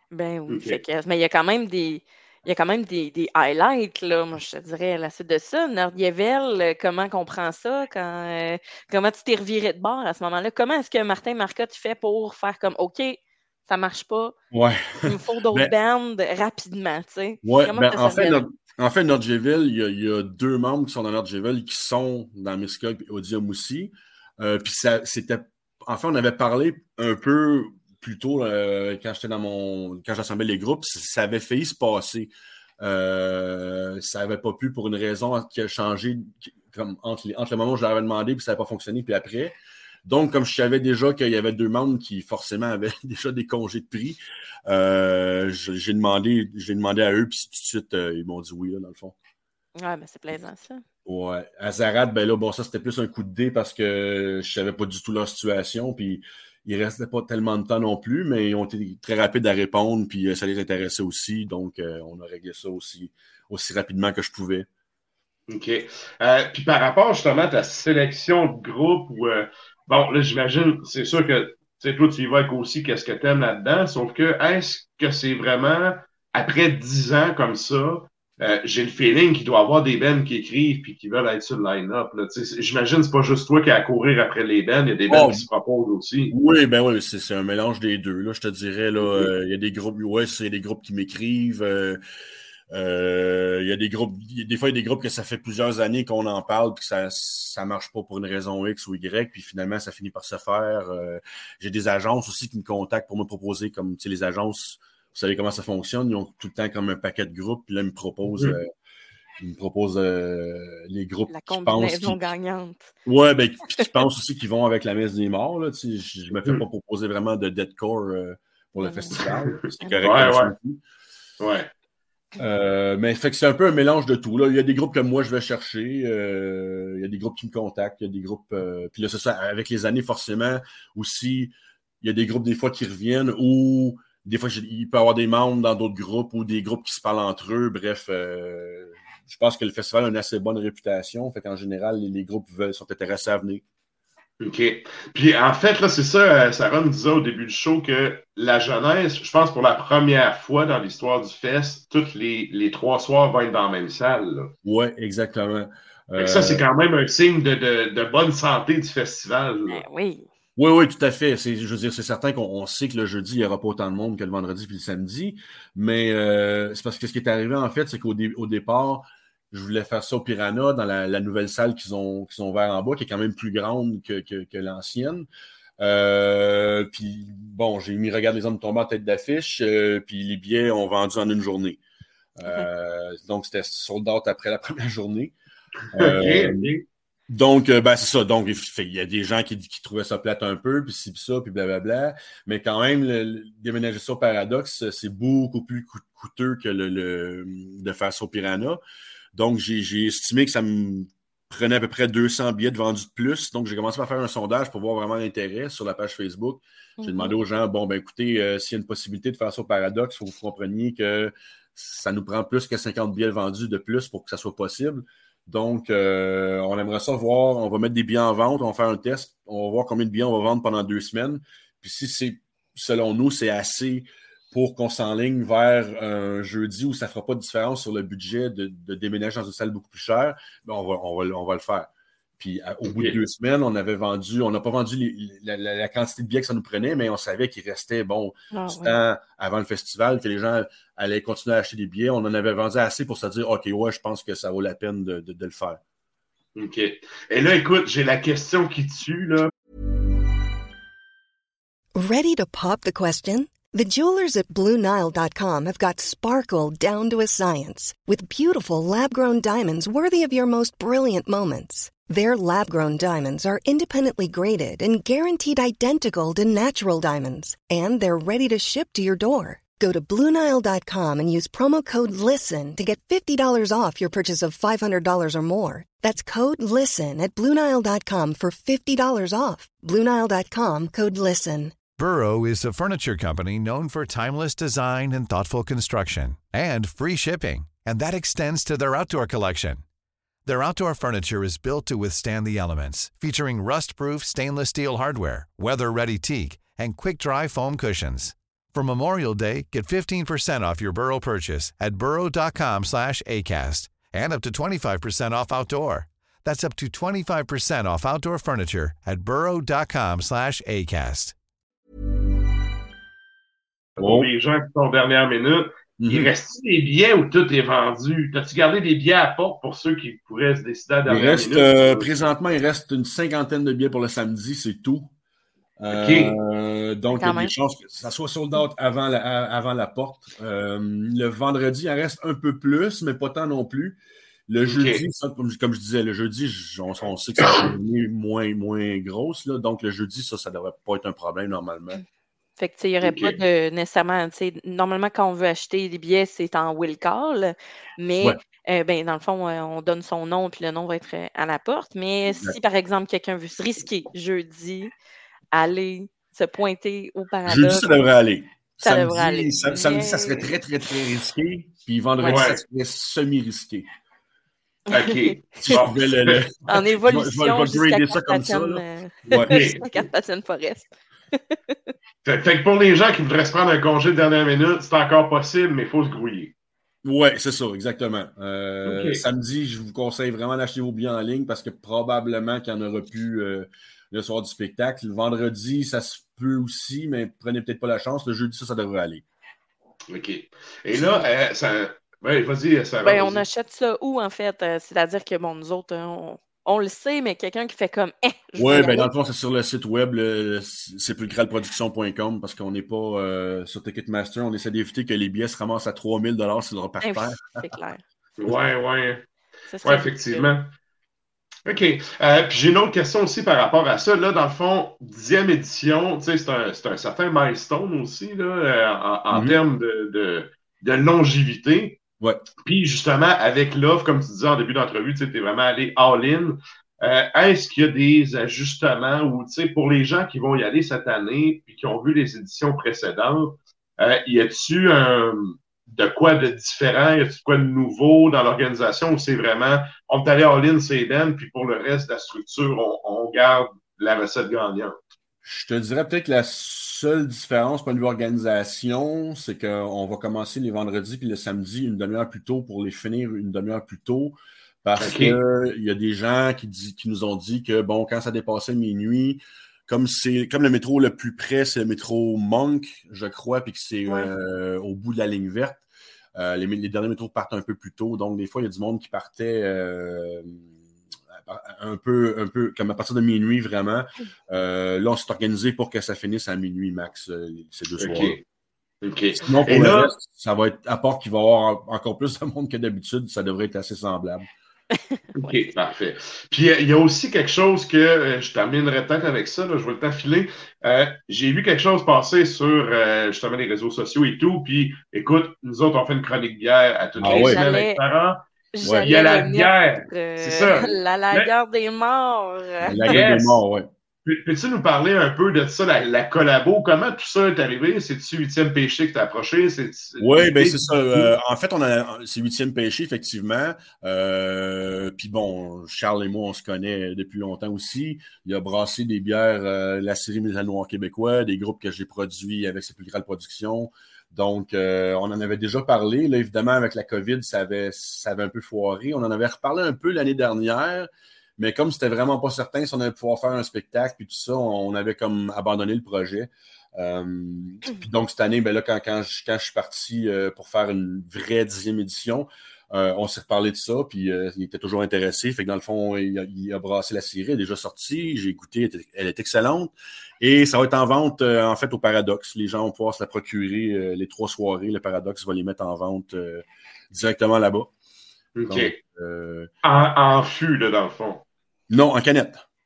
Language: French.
Ben oui. Fait que- mais il y a quand même des. Il y a quand même des, des highlights, là, moi je te dirais à la suite de ça. Nordievel, comment qu'on prend ça? Quand, euh, comment tu t'es reviré de bord à ce moment-là? Comment est-ce que Martin Marcotte fait pour faire comme OK, ça marche pas, Ouais. il me faut d'autres bandes rapidement, tu sais? Ouais, Comment ben, ça en, fait, en fait, Nordjeville, il y, a, deux membres qui sont dans Nordjeville qui sont dans Miscog et Odium aussi. Euh, puis ça, c'était. En fait, on avait parlé un peu plus tôt euh, quand j'étais dans mon. quand j'assemblais les groupes, ça, avait failli se passer. Euh, ça n'avait pas pu pour une raison qui a changé comme entre, entre le moment où je l'avais demandé puis ça n'avait pas fonctionné, puis après. Donc, comme je savais déjà qu'il y avait deux membres qui forcément avaient déjà des congés de prix, euh, j'ai demandé, j'ai demandé à eux, puis tout de suite, euh, ils m'ont dit oui, là, dans le fond. Ouais, ben c'est plaisant ça. Ouais. À Zarad, ben là, bon, ça, c'était plus un coup de dé parce que je savais pas du tout leur situation, puis il restait pas tellement de temps non plus, mais ils ont été très rapides à répondre, puis euh, ça les intéressait aussi, donc euh, on a réglé ça aussi, aussi rapidement que je pouvais. OK. Euh, puis par rapport justement à ta sélection de groupe, ou euh, bon, là, j'imagine, c'est sûr que tu sais, toi, tu y vas avec aussi qu'est-ce que tu aimes là-dedans, sauf que est-ce que c'est vraiment après dix ans comme ça, euh, j'ai le feeling qu'il doit y avoir des bands qui écrivent puis qui veulent être sur le line-up. là. Tu sais, J'imagine que c'est pas juste toi qui as à courir après les bands, il y a des bands Oh. qui se proposent aussi. Oui, ben oui, c'est c'est un mélange des deux. Là, je te dirais, là, euh, il y a des groupes, ouais, c'est des groupes qui m'écrivent. euh, il y a des groupes, il y a- des fois, il y a des groupes que ça fait plusieurs années qu'on en parle, puis que ça, ça marche pas pour une raison X ou Y, puis finalement, ça finit par se faire. Euh, J'ai des agences aussi qui me contactent pour me proposer, comme, tu sais, les agences, vous savez comment ça fonctionne, ils ont tout le temps comme un paquet de groupes, puis là, ils me proposent, Mhm. euh, ils me proposent euh, les groupes La qui pensent combinaison qui- gagnante. Ouais, ben, puis qui pensent aussi qu'ils vont avec la messe des morts. Là, tu sais, je, je me fais Mm. pas proposer vraiment de deadcore euh, pour le Mhm. festival. C'est Ouais, correct. ouais. aussi. Ouais. Euh, mais fait que c'est un peu un mélange de tout. Là. Il y a des groupes que moi je vais chercher. euh, il y a des groupes qui me contactent. Il y a des groupes. euh, puis là, ça. Avec les années, forcément, aussi, il y a des groupes des fois qui reviennent ou des fois, il peut y avoir des membres dans d'autres groupes ou des groupes qui se parlent entre eux. Bref, euh, je pense que le festival a une assez bonne réputation. Fait qu'en général, les, les groupes veulent, sont intéressés à venir. OK. Puis en fait, là, c'est ça, euh, Sarah nous disait au début du show que la jeunesse, je pense pour la première fois dans l'histoire du fest, tous les, les trois soirs vont être dans la même salle. Oui, exactement. Euh... Ça, c'est quand même un signe de, de, de bonne santé du festival. Ben oui. Oui, oui, tout à fait. C'est, je veux dire, c'est certain qu'on sait que le jeudi, il n'y aura pas autant de monde que le vendredi et le samedi. Mais euh, c'est parce que ce qui est arrivé, en fait, c'est qu'au au départ, je voulais faire ça au Piranha, dans la, nouvelle salle qu'ils ont, qu'ils ont ouvert en bas, qui est quand même plus grande que, que, l'ancienne. Euh, puis bon, j'ai mis Regarde les hommes tombés en tête d'affiche, euh, puis les billets ont vendu en une journée. Euh, donc, c'était sold out après la première journée. Donc, ben, c'est ça. Donc, il y a des gens qui, qui trouvaient ça plate un peu, puis ci, puis ça, puis blablabla. Mais quand même, le, déménager ça au Paradoxe, c'est beaucoup plus coûteux que le, de faire ça au Piranha. Donc, j'ai estimé que ça me prenait à peu près 200 billets de vendus de plus. Donc, j'ai commencé à faire un sondage pour voir vraiment l'intérêt sur la page Facebook. J'ai mhm. demandé aux gens, bon, ben écoutez, euh, s'il y a une possibilité de faire ça au paradoxe, il faut que vous compreniez que ça nous prend plus que 50 billets vendus de plus pour que ça soit possible. Donc, euh, on aimerait ça voir, on va mettre des billets en vente, on va faire un test, on va voir combien de billets on va vendre pendant deux semaines. Puis si c'est, selon nous, c'est assez pour qu'on s'enligne vers un jeudi où ça ne fera pas de différence sur le budget de, déménager dans une salle beaucoup plus chère, ben, on, va, on, va, le faire. Puis au bout de deux semaines, on avait vendu, on n'a pas vendu la, quantité de billets que ça nous prenait, mais on savait qu'il restait bon ah, du temps avant le festival, que les gens allaient continuer à acheter des billets. On en avait vendu assez pour se dire OK, ouais, je pense que ça vaut la peine de, de le faire. OK. Et là, écoute, j'ai la question qui tue, là. Ready to pop the question? The jewelers at BlueNile.com have got sparkle down to a science with beautiful lab grown diamonds worthy of your most brilliant moments. Their lab grown diamonds are independently graded and guaranteed identical to natural diamonds, and they're ready to ship to your door. Go to Bluenile.com and use promo code LISTEN to get $50 off your purchase of $500 or more. That's code LISTEN at Bluenile.com for $50 off. Bluenile.com code LISTEN. Burrow is a furniture company known for timeless design and thoughtful construction and free shipping, and that extends to their outdoor collection. Their outdoor furniture is built to withstand the elements, featuring rust proof stainless steel hardware, weather ready teak, and quick dry foam cushions. For Memorial Day, get 15% off your Burrow purchase at burrow.com slash ACAST and up to 25% off outdoor. That's up to 25% off outdoor furniture at burrow.com Pour les gens qui sont dernière minute, mm -hmm. il reste des billets où tout est vendu? As-tu gardé des billets à porte pour ceux qui pourraient se décider à dernière il reste, minute? Euh, présentement, il reste une cinquantaine de billets pour le samedi, c'est tout. Euh, donc, il y a des chances que ça soit sold out avant la, avant la porte. Euh, le vendredi, il en reste un peu plus, mais pas tant non plus. Le okay. jeudi, ça, comme, comme, je disais, le jeudi, on, on sait que ça va moins, moins grosse. Là, donc, le jeudi, ça, ça ne devrait pas être un problème normalement. Fait que, il n'y aurait okay. pas de nécessairement, normalement, quand on veut acheter des billets, c'est en will call, mais ouais. euh, ben, dans le fond, euh, on donne son nom, puis le nom va être euh, à la porte. Mais si, par exemple, quelqu'un veut se risquer jeudi, aller se pointer au paradoxe. Jeudi, ça devrait aller. Ça samedi, devrait aller. Samedi, ça serait très, très, très risqué. Puis vendredi, ouais. ça serait semi-risqué. OK. Si bon. le, le... En évolution, je vais, je vais jusqu'à comme ça. Euh... Ouais. jusqu'à Forest. Fait, fait, que pour les gens qui voudraient se prendre un congé de dernière minute, c'est encore possible, mais il faut se grouiller. Oui, c'est ça, exactement. Euh, okay. Samedi, je vous conseille vraiment d'acheter vos billets en ligne parce que probablement qu'il n'y en aura plus euh, le soir du spectacle. Le vendredi, ça se peut aussi, mais prenez peut-être pas la chance. Le jeudi, ça, ça devrait aller. OK. Et là, euh, ça. Oui, vas-y, ça ben, On achète ça où, en fait? C'est-à-dire que, bon, nous autres, on, on le sait, mais quelqu'un qui fait comme. Eh, oui, ben, dans le fond, c'est sur le site web, sépulcralproduction.com, parce qu'on n'est pas euh, sur Ticketmaster. On essaie d'éviter que les billets se ramassent à 3000 sur leur Eh, parterre. C'est clair. Oui, oui. Oui, effectivement. OK. Euh, puis j'ai une autre question aussi par rapport à ça. Là, dans le fond, dixième édition, tu sais, c'est un, un, certain milestone aussi, là, euh, en, en mm -hmm. termes de, de, de, longévité. Ouais. Puis justement, avec l'offre, comme tu disais en début d'entrevue, tu es vraiment allé all-in. Euh, Est-ce qu'il y a des ajustements ou, pour les gens qui vont y aller cette année puis qui ont vu les éditions précédentes, euh, y a-tu un de quoi de différent, y a de quoi de nouveau dans l'organisation ou c'est vraiment, on est allé en ligne, c'est Ben, puis pour le reste de la structure, on, on garde la recette gagnante? Je te dirais peut-être que la seule différence point de vue organisation, c'est qu'on va commencer les vendredis puis le samedi une demi-heure plus tôt pour les finir une demi-heure plus tôt. Parce qu'il y a des gens qui, dit- qui nous ont dit que, bon, quand ça dépassait minuit, comme c'est comme le métro le plus près, c'est le métro Monk, je crois, puis que c'est Ouais. euh, au bout de la ligne verte. euh, les, les derniers métros partent un peu plus tôt. Donc, des fois, il y a du monde qui partait euh, un, peu, un peu comme à partir de minuit, vraiment. Euh, là, on s'est organisé pour que ça finisse à minuit max, euh, ces deux soirs. OK. OK. Sinon, pour Et le là- reste, ça va être, à part qu'il va y avoir encore plus de monde que d'habitude, ça devrait être assez semblable. OK, parfait. Puis il y a aussi quelque chose que euh, je terminerai peut-être avec ça, là, je vais le temps filer. Euh, J'ai vu quelque chose passer sur euh, justement les réseaux sociaux et tout. Puis écoute, nous autres, on fait une chronique bière à toutes Ah les semaines avec parents. Il y a la mettre, euh, C'est ça. La, la Mais- guerre des morts. La Yes. des morts, ouais. Peux- Peux-tu nous parler un peu de ça, la, la collabo? Comment tout ça est arrivé? C'est-tu huitième péché que t'as approché? C'est- Oui, ben c'est ça. Euh, en fait, on a c'est huitième péché, effectivement. Euh, Puis bon, Charles et moi, on se connaît depuis longtemps aussi. Il a brassé des bières, euh, la série Métal Noir québécois, des groupes que j'ai produits avec Sépulcral Production. Donc, euh, on en avait déjà parlé. Là, évidemment, avec la COVID, ça avait, ça avait un peu foiré. On en avait reparlé un peu l'année dernière. Mais comme c'était vraiment pas certain si on allait pouvoir faire un spectacle puis tout ça, on avait comme abandonné le projet. Euh, puis donc cette année, ben là, quand, quand, je, quand je suis parti euh, pour faire une vraie dixième édition, euh, on s'est reparlé de ça, puis euh, il était toujours intéressé. Fait que dans le fond, il a, il a brassé la série, elle est déjà sortie, j'ai écouté, elle est, elle est excellente. Et ça va être en vente, euh, en fait, au Paradoxe. Les gens vont pouvoir se la procurer euh, les trois soirées. Le Paradoxe va les mettre en vente euh, directement là-bas. OK. Donc, euh, En, en fût, là, dans le fond. non, en canette.